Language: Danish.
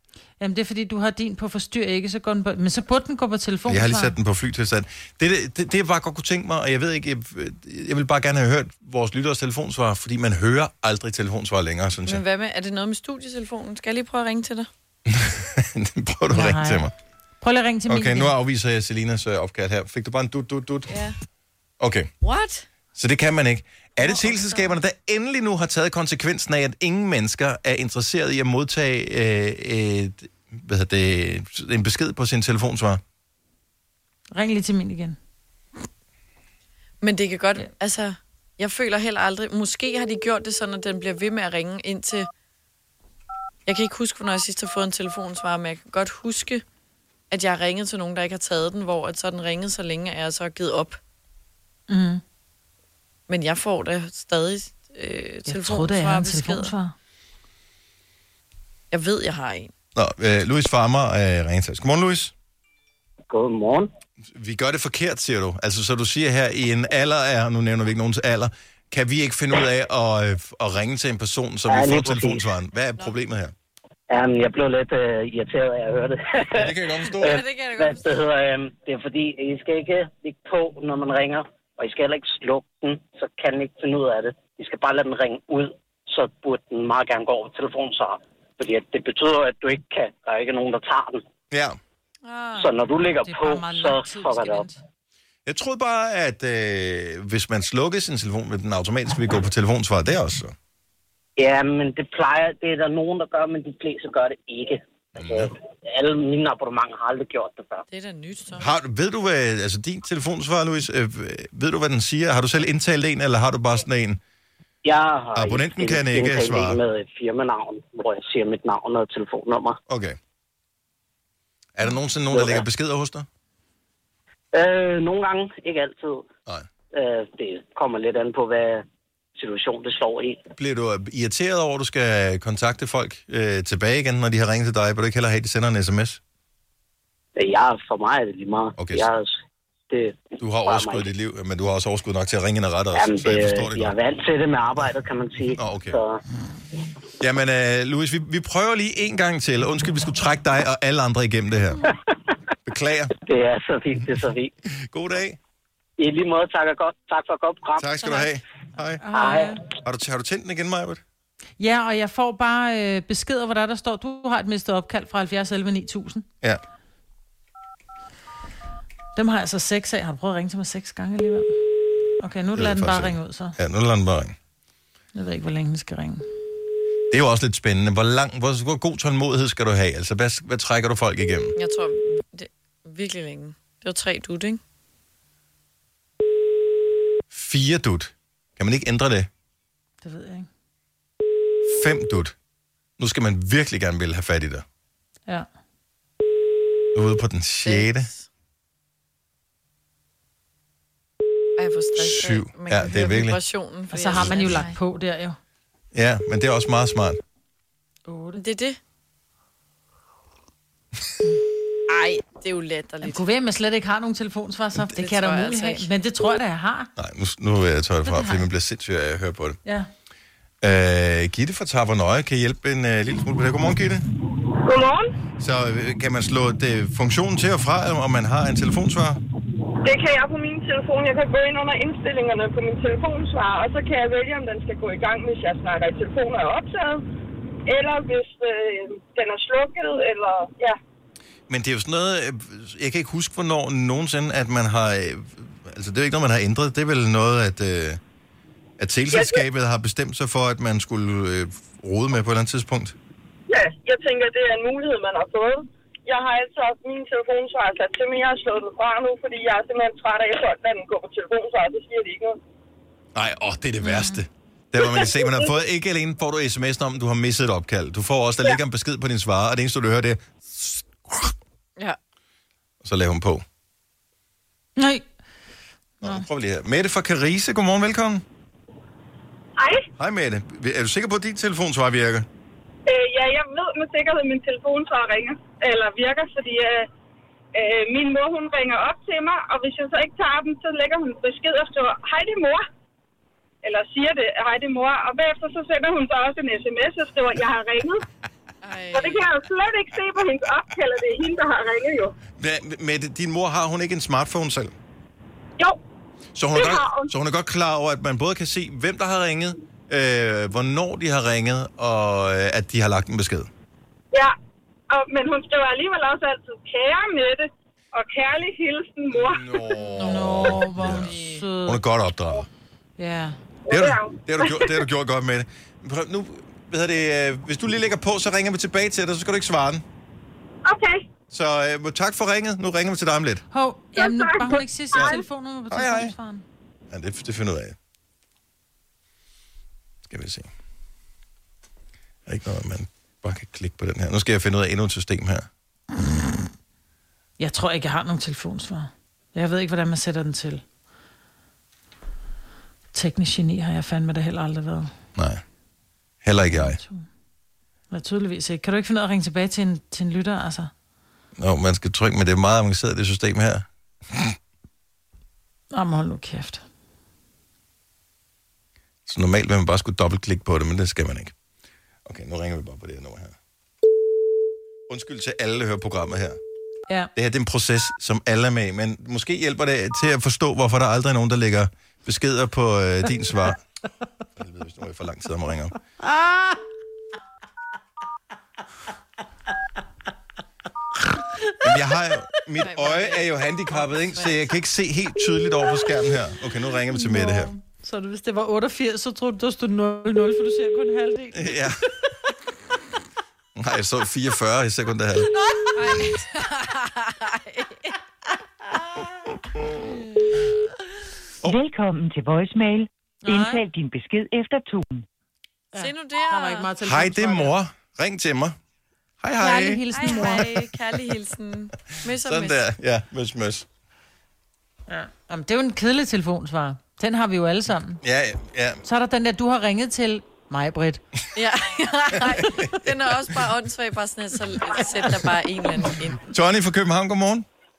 Jamen, det er fordi, du har din på forstyr ikke, så går den på... Men så burde den gå på telefon. jeg har lige sat den på flytilstand. Det, det, det, det jeg bare godt kunne tænke mig, og jeg ved ikke... Jeg, jeg vil bare gerne have hørt vores lytteres telefonsvar, fordi man hører aldrig telefonsvar længere, synes Men jeg. hvad med, er det noget med studietelefonen? Skal jeg lige prøve at ringe til dig? Prøv at ringe til mig. Prøv lige at ringe til min Okay, igen. nu afviser jeg Selinas øh, opkald her. Fik du bare en dut, dut, dut? Ja. Okay, What? så det kan man ikke. Er det teleselskaberne, der endelig nu har taget konsekvensen af, at ingen mennesker er interesseret i at modtage øh, et hvad hedder det, en besked på sin telefonsvar. Ring lige til min igen. Men det kan godt, altså, jeg føler heller aldrig, måske har de gjort det sådan, at den bliver ved med at ringe indtil, jeg kan ikke huske, hvornår jeg sidst har fået en telefonsvar, men jeg kan godt huske, at jeg har ringet til nogen, der ikke har taget den, hvor at så den ringede så længe, at jeg så har givet op. Mm. Men jeg får da stadig øh, Jeg troede, det er en telefonsvarbeskeder. telefonsvar. Jeg ved, jeg har en. Nå, øh, Louis Farmer øh, ringer til os. Godmorgen, Louis. Godmorgen. Vi gør det forkert, siger du. Altså, så du siger her, i en alder af, nu nævner vi ikke nogens alder, kan vi ikke finde ud af at, øh, at ringe til en person, som Ja, vi får lige præcis. telefonsvaren? Hvad er problemet her? Um, jeg blev lidt uh, irriteret af at høre det. ja, det kan jeg godt forstå. ja, det kan jeg godt forstå. Det, hedder, um, det er fordi, I skal ikke ligge på, når man ringer, og I skal heller ikke slukke den, så kan den ikke finde ud af det. I skal bare lade den ringe ud, så burde den meget gerne gå over telefonsvarer. Fordi at det betyder, at du ikke kan. Der er ikke nogen, der tager den. Ja. Så når du ligger Det er på, bare meget så lang tid, du fucker skal det op. Jeg troede bare, at øh, hvis man slukkede sin telefon, vil den automatisk vil gå på telefonsvar der også. så. Ja, men det plejer, det er der nogen, der gør, men de fleste gør det ikke. Altså, alle mine abonnementer har aldrig gjort det før. Det er da nyt, så. Har, du- ved du, hvad, altså din telefonsvar, Louis, øh, ved du, hvad den siger? Har du selv indtalt en, eller har du bare sådan en? Jeg har Abonnenten en- kan en ikke indtale svare. med et firmanavn, hvor jeg siger mit navn og telefonnummer. Okay. Er der nogensinde nogen, der lægger beskeder hos dig? Øh, nogle gange, ikke altid. Nej. Øh, det kommer lidt an på, hvad situation det står i. Bliver du irriteret over, at du skal kontakte folk øh, tilbage igen, når de har ringet til dig? Vil du ikke heller have, at de sender en sms? Men Øh, Jeg, for mig er det lige meget. Okay, jeg, det, Du har overskud i dit liv, men du har også overskud nok til at ringe en retter Jamen, også, så det, jeg forstår det Øh, jeg er godt. vant til det med arbejdet, kan man sige. Nå, okay. Så, Jamen, øh, Louis, vi, vi prøver lige en gang til. Undskyld, vi skulle trække dig og alle andre igennem det her. Beklager. Det er så fint, det er så fint. God dag. I lige måde, tak, og godt, tak for et godt program. Tak skal du have. Hej. Hej. Har du, har du tændt den igen, Majbert? Ja, og jeg får bare øh, beskeder, hvor der, er, der står, du har et mistet opkald fra 70 11 9000. Ja. Dem har jeg så seks af. Har du prøvet at ringe til mig seks gange alligevel? Okay, nu Det lader er den faktisk bare ikke. ringe ud, så. Ja, nu lader den bare ringe. Jeg ved ikke, hvor længe den skal ringe. Det er jo også lidt spændende. Hvor, lang, hvor, hvor god tålmodighed skal du have? Altså, hvad, hvad trækker du folk igennem? Jeg tror det, virkelig længe. Det var tre dut, ikke? Fire dut. Kan man ikke ændre det? Det ved jeg ikke. Fem dut. Nu skal man virkelig gerne vil have fat i dig. Ja. Du er ude på den sjette. Ej, jeg får stress af. Syv. Man Ja, kan det er høre virkelig- vibrationen, Og fordi så har jeg- man jo lagt på der jo. Ja, men det er også meget smart. Det er det. Ej, det er jo Jeg latterligt. kunne være, at jeg slet ikke har nogen telefonsvar, så det, det kan jeg da tror jeg umuligt altså have. ikke. Men det tror jeg da, jeg har. Nej, nu, nu vil jeg tørre det fra, Det har fordi jeg. man bliver sindssyg af at høre på det. Ja. Øh, Gitte fra Tavernøje kan hjælpe en øh, lille smule på det. Godmorgen, Gitte. Godmorgen. Så øh, kan man slå det, funktionen til og fra, om man har en telefonsvarer? Det kan jeg på min telefon. Jeg kan gå ind under indstillingerne på min telefonsvar, og så kan jeg vælge, om den skal gå i gang, hvis jeg snakker i telefon og er optaget, eller hvis øh, den er slukket, eller ja. Men det er jo sådan noget, øh, jeg kan ikke huske, hvornår nogensinde, at man har... øh, Altså, det er jo ikke noget, man har ændret. Det er vel noget, at, øh, at teleselskabet har bestemt sig for, at man skulle øh, rode med på et eller andet tidspunkt. Ja, jeg tænker, det er en mulighed, man har fået. Jeg har altså haft min telefonsvar sat til, men jeg har slået den fra nu, fordi jeg er simpelthen træt af, at folk lader den gå på telefonsvar, så siger de ikke noget. Nej, åh, det er det værste. Der hvor man kan se, man har fået, ikke alene får du sms'en om, at du har misset et opkald. Du får også, der ligger en besked på din svarer, og det eneste, du hører, det er, Ja. og så laver hun på. Nej. Nå, prøv lige her. Mette fra Karise, godmorgen, velkommen. Hej. Hej Mette. Er du sikker på, at din telefonsvar virker? Øh, ja, jeg ved med sikkerhed, at min telefon så ringer, eller virker, fordi øh, øh, min mor, hun ringer op til mig, og hvis jeg så ikke tager den, så lægger hun besked og står, hej det er mor, eller siger det, hej det er mor, og bagefter så sender hun så også en sms og skriver, jeg har ringet. Og det kan jeg jo slet ikke se på hendes opkald, at det er hende, der har ringet jo. Hvad, Mette, din mor har hun ikke en smartphone selv? Jo, Så hun, er Det har godt, så hun er godt klar over, at man både kan se, hvem der har ringet, øh, hvornår de har ringet, og øh, at de har lagt en besked. ja, og, men hun skriver alligevel også altid, kære Mette, og kærlig hilsen, mor. Nå, hvor er hun sød. Hun er godt opdraget. Ja. Det har du, det har du, gjort, det har du gjort godt med det. Prøv, nu, hvad hedder det, øh, hvis du lige lægger på, så ringer vi tilbage til dig, så skal du ikke svare den. Okay. Så øh, tak for ringet. Nu ringer vi til dig om lidt. Hov, jamen, tak. bare hun ikke sige sit Hej. telefonnummer på Hej, hej. telefonsvaren. Ja, det, det finder jeg ud af. Skal vi se. Der er ikke noget, man bare kan klikke på den her. Nu skal jeg finde ud af endnu et system her. Jeg tror ikke, jeg har nogen telefonsvar. Jeg ved ikke, hvordan man sætter den til. Teknisk geni har jeg fandme da heller aldrig været. Nej. Heller ikke jeg. Eller tydeligvis ikke. Kan du ikke finde ud af at ringe tilbage til en, til en lytter, altså? Nå, man skal trykke, men det er meget avanceret, det system her. Jamen, hold nu kæft. Så normalt vil man bare skulle dobbeltklikke på det, men det skal man ikke. Okay, nu ringer vi bare på det her nummer her. Undskyld til alle, der hører programmet her. Ja. Det her det er en proces, som alle er med i, men måske hjælper det til at forstå, hvorfor der aldrig er nogen, der lægger beskeder på øh, din svar. Helvede, hvis nu er jeg for lang tid om at ringe op. Ah! Jamen, jeg har jo, mit øje er jo handicappet, ikke? så jeg kan ikke se helt tydeligt over på skærmen her. Okay, nu ringer vi til Mette her. Så du, hvis det var 88, så troede du, der stod 00, for du ser kun halvdelen. Ja. Nej, jeg så 44 i sekundet her. Oh. Velkommen til voicemail. Indtal din besked efter tonen. Ja. Se nu der. Der var ikke meget Hej, det er mor. Ring til mig. Hej, hej. Kærlig hilsen, mor. Hej, hej. Kærlig hilsen. Møs og Sådan møs. der. Ja, møs, møs. Ja. Jamen, det er jo en kedelig telefonsvar. Den har vi jo alle sammen. Ja, ja. Så er der den der, du har ringet til mig, Britt. Ja, nej. Den er også bare åndssvag, bare sådan, at så sæt der bare en eller anden ind. Johnny fra København, godmorgen.